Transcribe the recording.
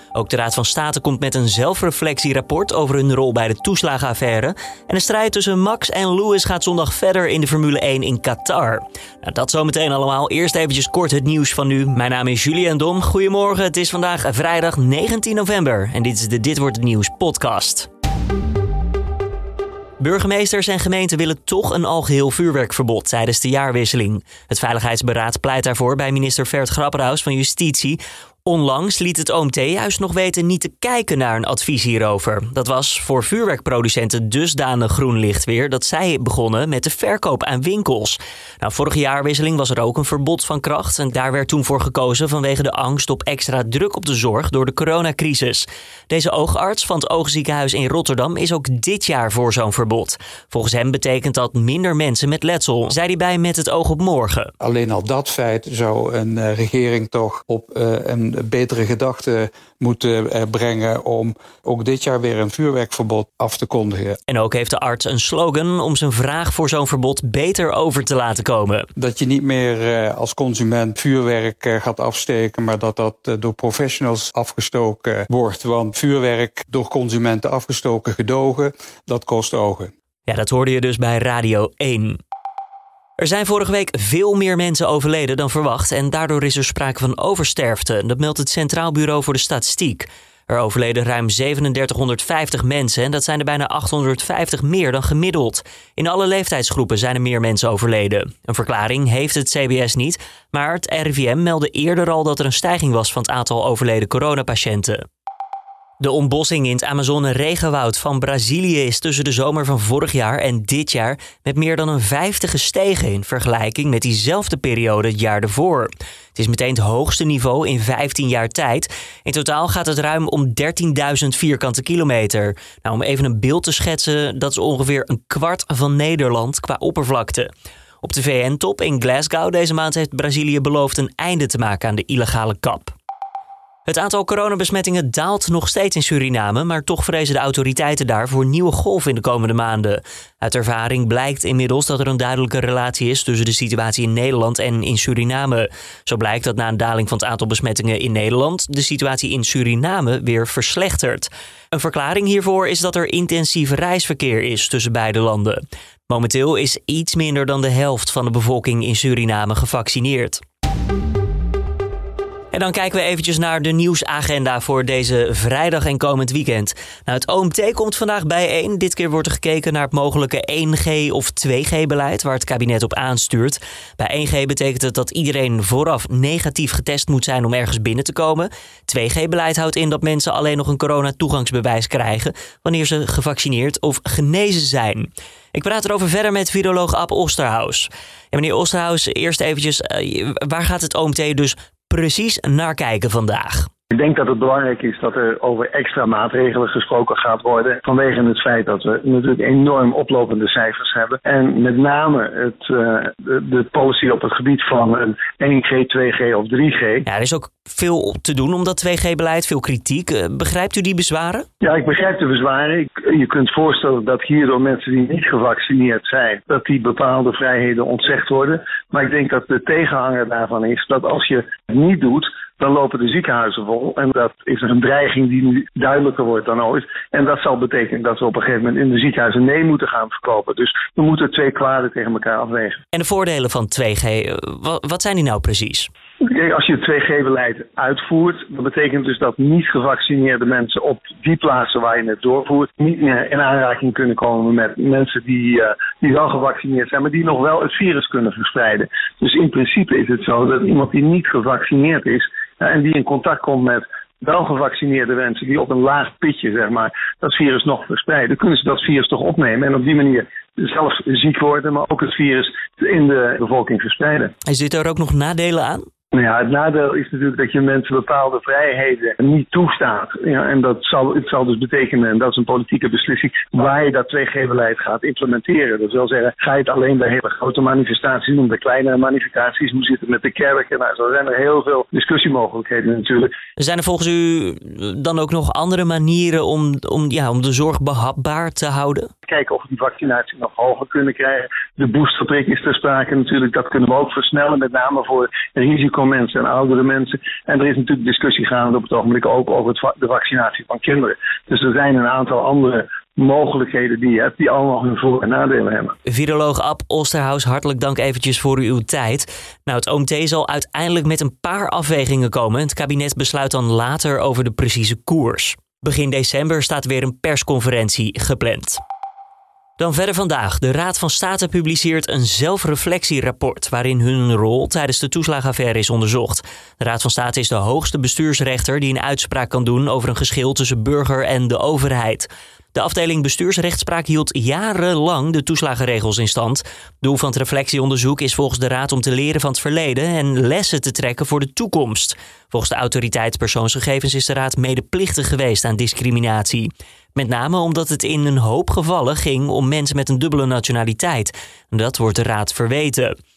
Ook de Raad van State komt met een zelfreflectierapport over hun rol bij de toeslagenaffaire. En de strijd tussen Max en Lewis gaat zondag verder in de Formule 1 in Qatar. Nou, dat zometeen allemaal. Eerst eventjes kort het nieuws van nu. Mijn naam is Julian Dom. Goedemorgen, het is vandaag vrijdag 19 november. En dit is de Dit Wordt Het Nieuws podcast. Burgemeesters en gemeenten willen toch een algeheel vuurwerkverbod tijdens de jaarwisseling. Het Veiligheidsberaad pleit daarvoor bij minister Vert Grapperhaus van Justitie. Onlangs liet het OMT juist nog weten niet te kijken naar een advies hierover. Dat was voor vuurwerkproducenten dusdanig groen licht weer dat zij begonnen met de verkoop aan winkels. Nou, vorige jaarwisseling was er ook een verbod van kracht en daar werd toen voor gekozen vanwege de angst op extra druk op de zorg door de coronacrisis. Deze oogarts van het Oogziekenhuis in Rotterdam is ook dit jaar voor zo'n verbod. Volgens hem betekent dat minder mensen met letsel, zei hij bij Met het oog op morgen. Alleen al dat feit zou een uh, regering toch op uh, een betere gedachten moeten eh, brengen om ook dit jaar weer een vuurwerkverbod af te kondigen. En ook heeft de arts een slogan om zijn vraag voor zo'n verbod beter over te laten komen. Dat je niet meer eh, als consument vuurwerk eh, gaat afsteken, maar dat dat door professionals afgestoken wordt. Want vuurwerk door consumenten afgestoken gedogen, dat kost ogen. Ja, dat hoorde je dus bij Radio 1. Er zijn vorige week veel meer mensen overleden dan verwacht en daardoor is er sprake van oversterfte. Dat meldt het Centraal Bureau voor de Statistiek. Er overleden ruim 3750 mensen en dat zijn er bijna 850 meer dan gemiddeld. In alle leeftijdsgroepen zijn er meer mensen overleden. Een verklaring heeft het CBS niet, maar het RIVM meldde eerder al dat er een stijging was van het aantal overleden coronapatiënten. De ontbossing in het Amazone-regenwoud van Brazilië is tussen de zomer van vorig jaar en dit jaar met meer dan een vijfde gestegen in vergelijking met diezelfde periode het jaar ervoor. Het is meteen het hoogste niveau in 15 jaar tijd. In totaal gaat het ruim om 13.000 vierkante kilometer. Nou, om even een beeld te schetsen, dat is ongeveer een kwart van Nederland qua oppervlakte. Op de VN-top in Glasgow deze maand heeft Brazilië beloofd een einde te maken aan de illegale kap. Het aantal coronabesmettingen daalt nog steeds in Suriname, maar toch vrezen de autoriteiten daar voor nieuwe golf in de komende maanden. Uit ervaring blijkt inmiddels dat er een duidelijke relatie is tussen de situatie in Nederland en in Suriname. Zo blijkt dat na een daling van het aantal besmettingen in Nederland de situatie in Suriname weer verslechtert. Een verklaring hiervoor is dat er intensief reisverkeer is tussen beide landen. Momenteel is iets minder dan de helft van de bevolking in Suriname gevaccineerd. En dan kijken we eventjes naar de nieuwsagenda voor deze vrijdag en komend weekend. Nou, het OMT komt vandaag bijeen. Dit keer wordt er gekeken naar het mogelijke 1G of 2G-beleid waar het kabinet op aanstuurt. Bij 1G betekent het dat iedereen vooraf negatief getest moet zijn om ergens binnen te komen. 2G-beleid houdt in dat mensen alleen nog een corona-toegangsbewijs krijgen wanneer ze gevaccineerd of genezen zijn. Ik praat erover verder met viroloog Ab Osterhaus. Ja, meneer Osterhaus, eerst eventjes, uh, waar gaat het OMT dus precies naar kijken vandaag? Ik denk dat het belangrijk is dat er over extra maatregelen gesproken gaat worden. Vanwege het feit dat we natuurlijk enorm oplopende cijfers hebben. En met name het, uh, de, de, policy op het gebied van een 1G, 2G of 3G. Ja, er is ook veel te doen om dat 2G-beleid, veel kritiek. Uh, begrijpt u die bezwaren? Ja, ik begrijp de bezwaren. Ik, je kunt voorstellen dat hierdoor mensen die niet gevaccineerd zijn, dat die bepaalde vrijheden ontzegd worden. Maar ik denk dat de tegenhanger daarvan is dat als je het niet doet dan lopen de ziekenhuizen vol. En dat is een dreiging die nu duidelijker wordt dan ooit. En dat zal betekenen dat we op een gegeven moment in de ziekenhuizen nee moeten gaan verkopen. Dus we moeten twee kwaden tegen elkaar afwegen. En de voordelen van 2G, wat zijn die nou precies? Als je het 2G-beleid uitvoert, dan betekent dus dat niet gevaccineerde mensen op die plaatsen waar je het doorvoert, niet meer in aanraking kunnen komen met mensen die, uh, die wel gevaccineerd zijn, maar die nog wel het virus kunnen verspreiden. Dus in principe is het zo dat iemand die niet gevaccineerd is uh, en die in contact komt met wel gevaccineerde mensen die op een laag pitje, zeg maar, dat virus nog verspreiden, kunnen ze dat virus toch opnemen en op die manier zelf ziek worden, maar ook het virus in de bevolking verspreiden. Zit er ook nog nadelen aan? Nou ja, het nadeel is natuurlijk dat je mensen bepaalde vrijheden niet toestaat. Ja, en dat zal, het zal dus betekenen, en dat is een politieke beslissing, waar je dat 2G-beleid gaat implementeren. Dat wil zeggen, ga je het alleen bij hele grote manifestaties doen, bij kleinere manifestaties, hoe zit het met de kerken? Nou, zo zijn er heel veel discussiemogelijkheden natuurlijk. Zijn er volgens u dan ook nog andere manieren om, om, ja, om de zorg behapbaar te houden? Kijken of we die vaccinatie nog hoger kunnen krijgen. De boosterprik is ter sprake natuurlijk, dat kunnen we ook versnellen, met name voor risicomensen en oudere mensen. En er is natuurlijk discussie gaande op het ogenblik ook over het, de vaccinatie van kinderen. Dus er zijn een aantal andere mogelijkheden die je hebt, die allemaal hun voor- en nadelen hebben. Viroloog Ab Osterhaus, hartelijk dank eventjes voor uw tijd. Nou, het OMT zal uiteindelijk met een paar afwegingen komen. Het kabinet besluit dan later over de precieze koers. Begin december staat weer een persconferentie gepland. Dan verder vandaag. De Raad van State publiceert een zelfreflectierapport waarin hun rol tijdens de toeslagaffaire is onderzocht. De Raad van State is de hoogste bestuursrechter die een uitspraak kan doen over een geschil tussen burger en de overheid. De afdeling bestuursrechtspraak hield jarenlang de toeslagenregels in stand. Doel van het reflectieonderzoek is volgens de Raad om te leren van het verleden en lessen te trekken voor de toekomst. Volgens de autoriteit persoonsgegevens is de Raad medeplichtig geweest aan discriminatie. Met name omdat het in een hoop gevallen ging om mensen met een dubbele nationaliteit. Dat wordt de Raad verweten.